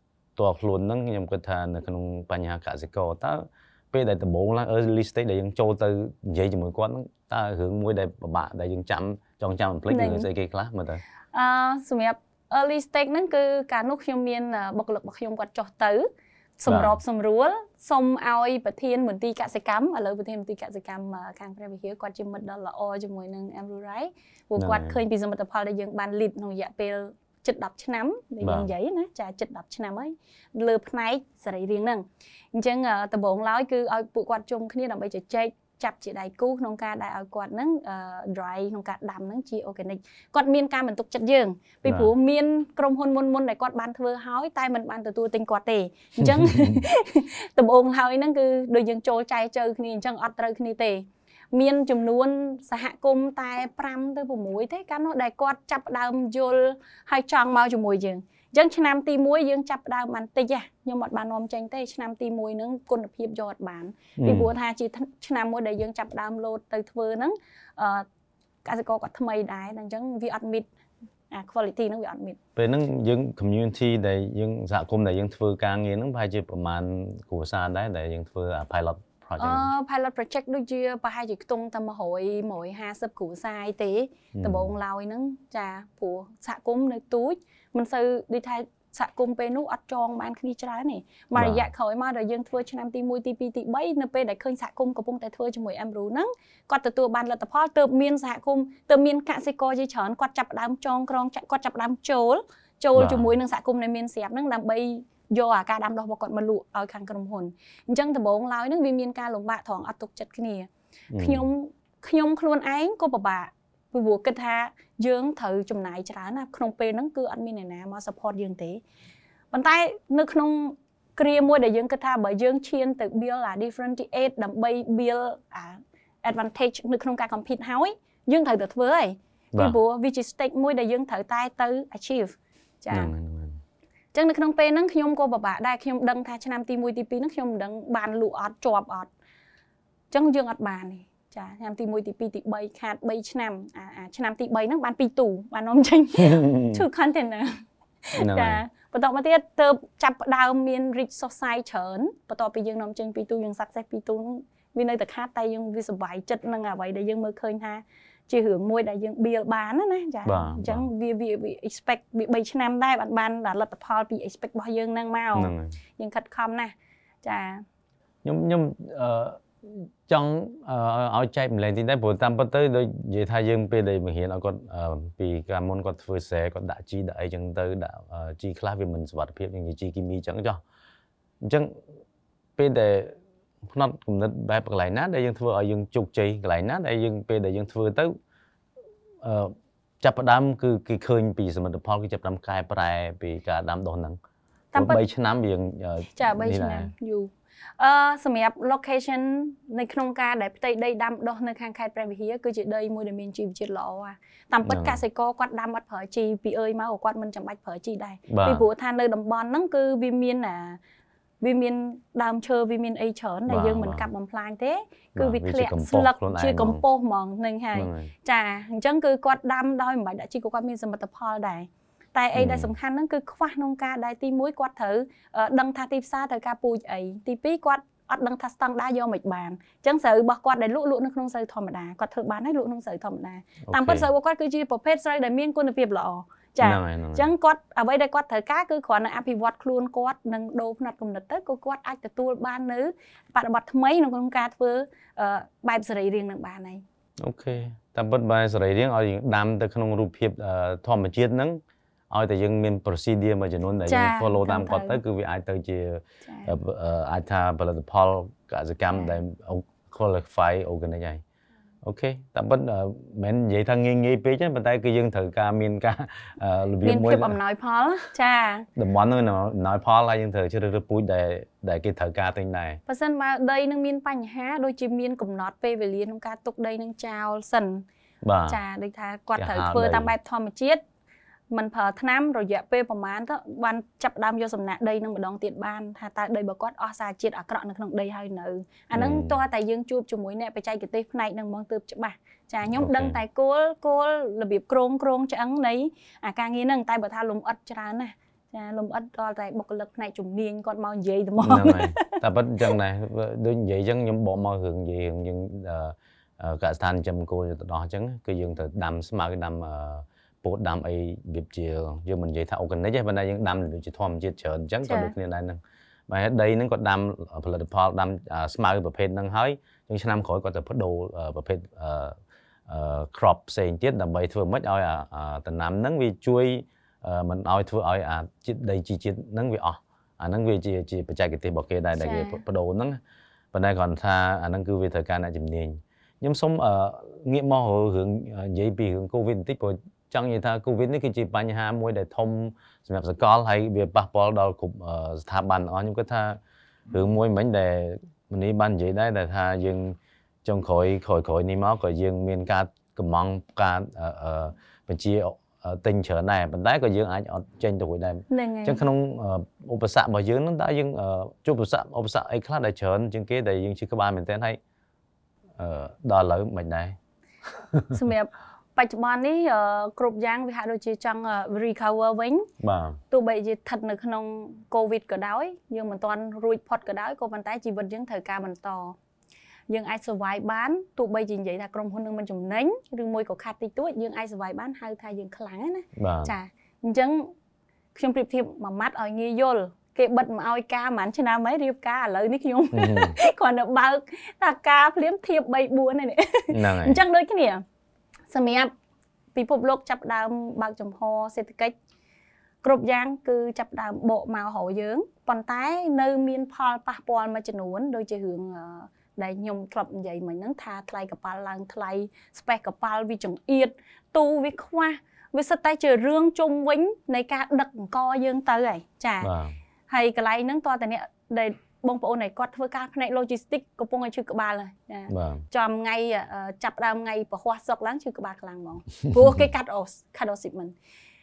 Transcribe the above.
តើខ្លួនហ្នឹងខ្ញុំគិតថានៅក្នុងបញ្ហាកសិករតើពេលដែលដំបូងឡើង early stage ដែលយើងចូលទៅនិយាយជាមួយគាត់ហ្នឹងតើរឿងមួយដែលពិបាកដែលយើងចាំចង់ចាំមិនភ្លេចហ្នឹងរឿងស្អីគេខ្លះមើលទៅអឺសម្រាប់ early stage ហ្នឹងគឺកាលនោះខ្ញុំមានអឺបុគ្គលិករបស់ខ្ញុំគាត់ចុះទៅ សម្របសម្រួលសុំឲ្យប្រធានមន្ទីរកសិកម្មឥឡូវប្រធានមន្ទីរកសិកម្មអឺខាងព្រះវិហារគាត់ជាមិត្តដ៏ល្អជាមួយនឹង Amru Rai ព្រោះហ្នឹងគាត់ហើយឃើញពីសមិទ្ធផលដែលយើងបាន lead ក្នុងរយៈពេលជិត10ឆ្នាំដែលបាទយើងនិយាយណាចាជិត10ឆ្នាំហើយលើផ្នែកសរីរាង្គហ្នឹងអញ្ចឹងអឺដំបូងឡើយគឺឲ្យពួកគាត់ជុំគ្នាដើម្បីជជែក ចាប់ជាដៃគូក្នុងការដែលឲ្យគាត់ហ្នឹងអឺ dry ក្នុងការដាំហ្នឹងជា organic គាត់មានការបន្ទុកចិត្តយើងពីបាទព្រោះមានក្រុមហ៊ុនមុនមុនៗដែលគាត់បានធ្វើហើយតែมันបានទទួលទិញគាត់ទេអញ្ចឹងដំបូងហើយហ្នឹងគឺដូចយើងចូលចែកជើគ្នាអញ្ចឹងអត់ត្រូវគ្នាទេមានចំនួនសហគមន៍តែ5ទៅ6ទេកាលនោះដែលគាត់ចាប់ផ្ដើមយល់ហើយចង់មកជាមួយយើងអញ្ចឹងឆ្នាំទី1យើងចាប់ផ្ដើមបានតិចហ៎ខ្ញុំអត់បាននាំចេញទេឆ្នាំទី1ហ្នឹងគុណភាពយកអត់បានពីព្រោះថាជាឆ្នាំមួយដែលយើងចាប់ផ្ដើមលោតទៅធ្វើហ្នឹងអឺកសិករគាត់ថ្មីដែរអញ្ចឹងវាអត់ meet អា quality ហ្នឹងវាអត់ meet ពេលហ្នឹងយើង community ដែលយើងសហគមន៍ដែលយើងធ្វើការងារហ្នឹងប្រហែលជាប្រហែលគ្រួសារដែរដែលយើងធ្វើអា pilot អឺ project ហ្នឹង pilot project ដូចជាប្រហែលជាខ្ទង់តែ100 150គ្រួសារឯទេដំបូងឡើយហ្នឹងចាព្រោះសហគមន៍នៅទូចមិនសូវដូចថាសហគមន៍ពេលនោះអត់ចងបានគ្នាច្រើនទេមករយៈក្រោយមកដល់យើងធ្វើឆ្នាំទី1ទី2ទី3នៅពេលដែលឃើញសហគមន៍កំពុងតែធ្វើជាមួយ Amru ហ្នឹងគាត់ទទួលបានលទ្ធផលទើបមានសហគមន៍ទើបមានកសិករជាច្រើនគាត់ចាប់ផ្ដើមចងក្រងចាក់គាត់ចាប់ផ្ដើមចូលចូលជាមួយនឹងសហគមន៍ដែលមានស្រាប់ហ្នឹងដើម្បី យកអាការដាំដុះរបស់គាត់មកលក់ឲ្យខាងក្រុមហ៊ុនអញ្ចឹងដំបូងឡើយហ្នឹងវាមានការលំបាកត្រង់អត់ទុកចិត្តគ្នាខ្ញុំខ្ញុំខ្លួនឯងក៏ពិបាកពីព្រោះគិតថាយើងត្រូវចំណាយច្រើនណាក្នុងពេលហ្នឹងគឺអត់មានអ្នកណាមក support យើងទេប៉ុន្តែនៅក្នុងគ្រាមួយដែលយើងគិតថាបើយើងឈានទៅ build អា differentiate ដើម្បី build អា advantage នៅក្នុងការ compete ហើយយើងត្រូវតែធ្វើហើយពីព្រោះវាជា stake មួយដែលយើងត្រូវតែទៅ achieve ចា ចឹងនៅក្នុងពេលហ្នឹងខ្ញុំក៏ពិបាកដែរខ្ញុំដឹងថាឆ្នាំទី1ទី2ហ្នឹងខ្ញុំមិនដឹងបានលក់អត់ជាប់អត់ចឹងយើងអត់បានទេចាឆ្នាំទី1ទី2ទី3ខាត3ឆ្នាំអាអាឆ្នាំទី3ហ្នឹងបាន2ទូបាននាំចេញ two container ហ្នឹងចាហើយបន្តមកទៀតទៅចាប់ផ្ដើមមាន rich society ច្រើនបន្ទាប់ពីយើងនាំចេញពីទូយើង success ពីទូហ្នឹងវានៅតែខាតតែយើងវាសុបាយចិត្តនឹងអ្វីដែលយើងមើលឃើញថា ជារឿងមួយដែលយើង build បានណាណាចាបាទអញ្ចឹងវាវាវា expect វា3ឆ្នាំដែរបានបានដល់លទ្ធផលពី expect របស់យើងហ្នឹងមកហ្នឹងហើយយើងខិតខំណាស់ចាខ្ញុំខ្ញុំអឺចង់អឺឲ្យចែកម្លែងតិចដែរព្រោះតាមពិតទៅដូចនិយាយថាយើងពេលដែលបង្រៀនឲ្យគាត់អឺពីកាលមុនគាត់ធ្វើខ្សែគាត់ដាក់ជីដាក់អីចឹងទៅដាក់អឺជីខ្លះវាមិនសុវត្ថិភាពយើងនិយាយជីគីមីចឹងចុះអញ្ចឹងពេលដែល ផ្នត់គំនិតបែបកន្លែងណាដែលយើងធ្វើឲ្យយើងជោគជ័យកន្លែងណាដែលយើងពេលដែលយើងធ្វើទៅអឺចាប់ផ្ដើមគឺគេឃើញពីសមិទ្ធផលគឺចាប់ផ្ដើមកែប្រែពីការដាំដុះហ្នឹងតាមពិត3ឆ្នាំយើងអឺចានេះ3ដែរឆ្នាំយូរអឺសម្រាប់ location នៅក្នុងការដែលផ្ទៃដីដាំដុះនៅខាងខេត្តព្រះវិហារគឺជាដីមួយដែលមានជីវជាតិល្អហ่ะតាមពិតហ្នឹងកសិករគាត់ដាំអត់ប្រើជីពីអើយមកក៏គាត់មិនចាំបាច់ប្រើជីដែរបាទពីព្រោះថានៅតំបន់ហ្នឹងគឺវាមានអា វាមានដើមឈើវាមានអីច្រើនដែលបាទយើងមិនបាទកាប់បំផ្លាញទេ គឺបាទវាវាជាធ្លាក់កម្ពស់ស្លឹកខ្លួនឯងជាហ្មងកម្ពស់ហ្មងនឹងហើយហ្នឹងហើយចាអញ្ចឹងគឺគាត់ដាំដោយមិនបាច់ដាក់ជីក៏គាត់មានសមិទ្ធផលដែរតែអីដែលហឹមសំខាន់ហ្នឹងគឺខ្វះក្នុងការដែលទី1គាត់ត្រូវអឺដឹងថាទីផ្សារត្រូវការពូជអីទី2គាត់អត់ដឹងថាស្តង់ដារយកមិនបានអញ្ចឹងស្រូវរបស់គាត់ដែលលក់លក់នៅក្នុងស្រូវធម្មតាគាត់ធ្វើបានហើយលក់ក្នុងស្រូវធម្មតាតាមពិតស្រូវរបស់គាត់គឺជាប្រភេទស្រូវដែលមានគុណភាពល្អ ចាហ្នឹងហើយហ្នឹងអហើយញ្ចឹងគាត់អ្វីដែលគាត់ត្រូវការគឺគ្រាន់តែអភិវឌ្ឍខ្លួនគាត់និងដូរផ្នត់គំនិតទៅក៏គាត់អាចទទួលបាននៅបប្រតិបត្តិថ្មីនៅក្នុងការធ្វើអឺបែបសេរីរាង្គនឹងបានហើយអូខេតាមពិតបើសរីរាង្គឲ្យយើងដាំទៅក្នុងរូបភាពអឺធម្មជាតិហ្នឹងឲ្យតែយើងមាន procedure មួយចំនួនដែលយើងចា follow តាមត្រឹមគាត់ត្រូវទៅគឺវាអាចទៅជាចាអឺអឺអាចថាផលិតផលកសិកម្មចាដែល qualify organic ហើយ អូខេតាមពិតអឺមិនមែននិយាយថាងាយងាយពេកទេប៉ុន្តែគឺយើងត្រូវការមានការអឺរបៀមាបនមួយភាពអំណោយផលចាតំបន់ហ្នឹងណយផលហើយយើងត្រូវជ្រើសរើសពូជដែលដែលគេត្រូវការទិញដែរបើសិនបើដីនឹងមានបញ្ហាដូចជាមានកំណត់ពេលវេលាក្នុងការទុកដីនឹងចោលសិនបាទចាដូចថាគាត់ចាត្រូវហាលធ្វើដីតាមបែបធម្មជាតិ មិនប្រើថ្នាំរយៈពេលប្រហែលទៅបានចាប់ផ្ដើមយកសំណាក់ដីនឹងម្ដងទៀតបានថាតើដីរបស់គាត់អស់សារជាតិអាក្រក់នៅក្នុងដីហើយនៅអាហ្នឹងហឹមតើតែយើងជួបជាមួយអ្នកបច្ចេកទេសផ្នែកហ្នឹងហ្មងទើបច្បាស់ចាខ្ញុំអូខេដឹងតែគោលគោលរបៀបក្រងក្រងឆ្អឹងនៃអាការងារហ្នឹងតែបើថាលំអិតច្រើនណាស់ចាលំអិតដល់តែបុគ្គលិកផ្នែកជំនាញគាត់មកនិយាយទៅមកហ្នឹងហើយតែប៉ិតអញ្ចឹងដែរដូចនិយាយអញ្ចឹងខ្ញុំបកមករឿងនិយាយរឿងយើងអឺអឺកសិដ្ឋានចិញ្ចឹមគោទៅដោះអញ្ចឹងគឺយើងត្រូវដាំស្មៅដាំអឺ ពោតដាំអីរបៀបជាយើងមិននិយាយថា organic ទេប៉ុន្តែយើងដាំដូចជាធម្មជាតិច្រើនអញ្ចឹងក៏ចា៎ដូចគ្នាដែរហ្នឹងបើហេតុដីហ្នឹងគាត់ដាំផលិតផលដាំអឺស្មៅប្រភេទហ្នឹងហើយយើងឆ្នាំក្រោយគាត់ទៅបដូរអឺប្រភេទអឺអឺ crop ផ្សេងទៀតដើម្បីធ្វើម៉េចឲ្យអាអាដំណាំហ្នឹងវាជួយអឺមិនឲ្យធ្វើឲ្យអាជាតិដីជីជាតិហ្នឹងវាអស់អាហ្នឹងវាជាជាបច្ចេកទេសរបស់គេដែរដែលគេចា៎បដូរហ្នឹងប៉ុន្តែគ្រាន់ថាអាហ្នឹងគឺវាត្រូវការអ្នកជំនាញខ្ញុំសូមអឺងាកមករឿងនិយាយពីរឿង COVID បន្តិចព្រោះ ចង់និយាយថា COVID នេះគឺជាបញ្ហាមួយដែលធំសម្រាប់សកលហើយវាប៉ះពាល់ដល់គ្រប់អឺស្ថាប័នទាំងអស់ខ្ញុំគិតថារឿងមួយមិញដែលមនីបាននិយាយដែរដែលថាយើងចុងក្រោយក្រោយក្រោយនេះមកក៏យើងមានការកំងការអឺអឺបញ្ជាអឺទិញច្រើនដែរប៉ុន្តែក៏យើងអាចអត់ចេញទៅរួចដែរហ្នឹងហើអយញ្ចឹងក្នុងអឺឧបសគ្គរបស់យើងហ្នឹងតើយើងអឺជួបឧបសគ្គឧបសគ្គអីខ្លះដែលច្រើនជាងគេដែលយើងជឿក្បាលមែនទែនហើយអឺដល់ឥឡូវមិនដែរសម្រាប់ បច្ចុប្បន្ននេះអឺគ្រប់យ៉ាងវាហាក់ដូចជាចង់អឺ recover វិញបាទទោះបីជាស្ថិតនៅក្នុង COVID ក៏ដោយយើងមិនទាន់រួចផុតក៏ដោយក៏ប៉ុន្តែជីវិតយើងត្រូវការបន្តយើងអាច survive បានទោះបីជានិយាយថាក្រុមហ៊ុននឹងមិនចំណេញឬមួយក៏ខាត់តិចតួចយើងអាច survive បានហៅថាយើងខ្លាំងណាណាបាទចាអញ្ចឹងខ្ញុំប្រៀបធៀបមួយម៉ាត់ឲ្យងាយយល់គេបិទមកឲ្យការប្រហែលឆ្នាំហើយរៀបការឥឡូវនេះខ្ញុំហឹមគ្រាន់តែបើកថាការភ្លាមធៀប3 4ហ្នឹងនេះហ្នឹងហើយអញ្ចឹងដូចគ្នា សម្រាប់ពិភពលោកចាប់ផ្ដើមបើកចំហសេដ្ឋកិច្ចគ្រប់យ៉ាងគឺចាប់ផ្ដើមបកមករកយើងប៉ុន្តែនៅមានផលប៉ះពាល់មួយចំនួនដូចជារឿងអឺដែលខ្ញុំធ្លាប់និយាយមិញហ្នឹងថាថ្លៃកប៉ាល់ឡើងថ្លៃ space កប៉ាល់វាចង្អៀតទូវាខ្វះវាសិតតែជារឿងជុំវិញនៃការដឹកអង្គយើងទៅហើយចាបាទហើយកន្លែងហ្នឹងតើតើអ្នកដែល បងប្អូនដែលគាត់ធ្វើការផ្នែក logistics កំពុងតែឈឺក្បាលហើយចាបាទចំថ្ងៃអឺចាប់ផ្ដើមថ្ងៃពហុសុកឡើងឈឺក្បាលខ្លាំងហ្មងព្រោះគេកាត់អូសកាត់អូ shipment